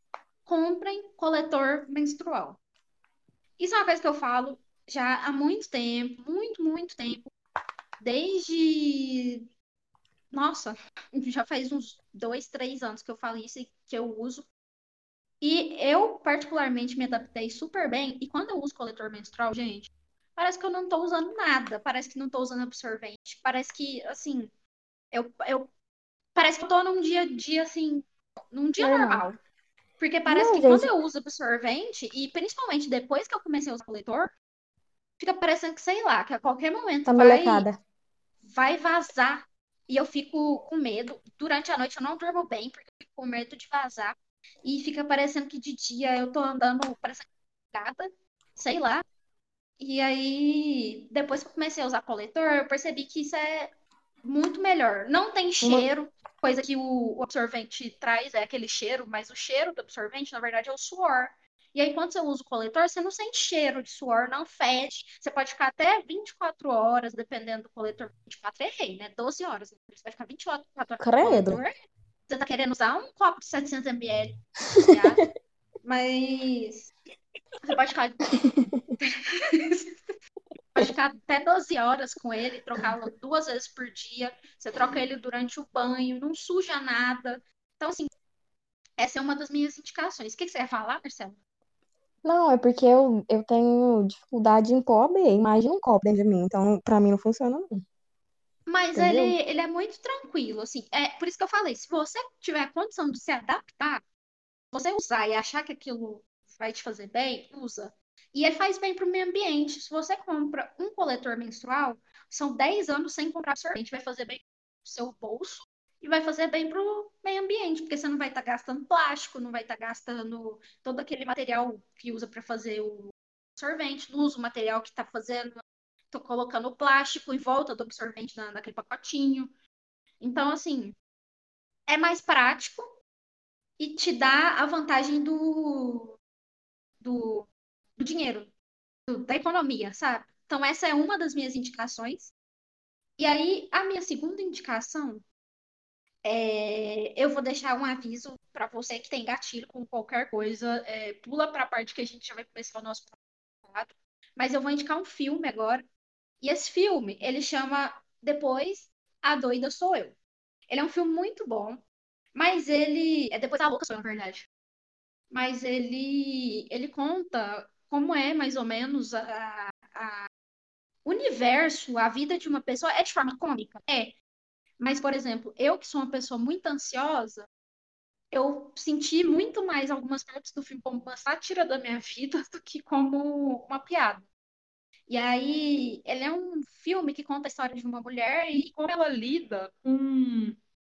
comprem coletor menstrual. Isso é uma coisa que eu falo já há muito tempo, muito, muito tempo. Desde. Nossa, já faz uns dois, três anos que eu falo isso e que eu uso. E eu, particularmente, me adaptei super bem. E quando eu uso coletor menstrual, gente, parece que eu não tô usando nada. Parece que não tô usando absorvente. Parece que, assim, eu, eu parece que eu tô num dia a dia, assim, num dia Normal. normal. Porque parece É. Não, que quando gente. eu uso absorvente, e principalmente depois que eu comecei a usar coletor, fica parecendo que, sei lá, que a qualquer momento tá vai, molecada. vai vazar. E eu fico com medo. Durante a noite eu não durmo bem, porque eu fico com medo de vazar. E fica parecendo que de dia eu tô andando parecendo gata, sei lá. E aí, depois que eu comecei a usar coletor, eu percebi que isso é muito melhor. Não tem cheiro, coisa que o, o absorvente traz é aquele cheiro, mas o cheiro do absorvente, na verdade, é o suor. E aí, quando você usa o coletor, você não sente cheiro de suor, não fede. Você pode ficar até 24 horas, dependendo do coletor. 24 é rei, né? 12 horas. Você vai ficar 24 horas com o Credo. coletor. Você tá querendo usar um copo de 700ml. viado. Mas... Você pode ficar... pode ficar até 12 horas com ele, trocá-lo duas vezes por dia. Você troca ele durante o banho, não suja nada. Então, assim, essa é uma das minhas indicações. O que que você ia falar, Marcelo? Não, é porque eu, eu tenho dificuldade em pó AB. Imagina um copo dentro de mim. Então, pra mim não funciona, não. Mas Entendeu? ele, ele é muito tranquilo, assim. É por isso que eu falei, se você tiver a condição de se adaptar, você usar e achar que aquilo vai te fazer bem, usa. E ele faz bem pro meio ambiente. Se você compra um coletor menstrual, são 10 anos sem comprar absorvente. Vai fazer bem pro seu bolso e vai fazer bem pro meio ambiente, porque você não vai estar gastando plástico, não vai estar gastando todo aquele material que usa para fazer o absorvente, não usa o material que tá fazendo tô colocando o plástico em volta do absorvente na, naquele pacotinho. Então, assim, é mais prático e te dá a vantagem do, do, do dinheiro, do- da economia, sabe? Então, essa é uma das minhas indicações. E aí, a minha segunda indicação é, eu vou deixar um aviso para você que tem gatilho com qualquer coisa, é, pula para a parte que a gente já vai começar o nosso quadro. Mas eu vou indicar um filme agora. E esse filme, ele chama Depois a Doida Sou Eu. Ele é um filme muito bom, mas ele é Depois a Louca Sou Eu, na verdade. Mas ele ele conta como é mais ou menos a, a o universo, a vida de uma pessoa é de forma cômica, é. Mas por exemplo, eu que sou uma pessoa muito ansiosa, eu senti muito mais algumas partes do filme como uma sátira da minha vida do que como uma piada. E aí, ele é um filme que conta a história de uma mulher e como ela lida com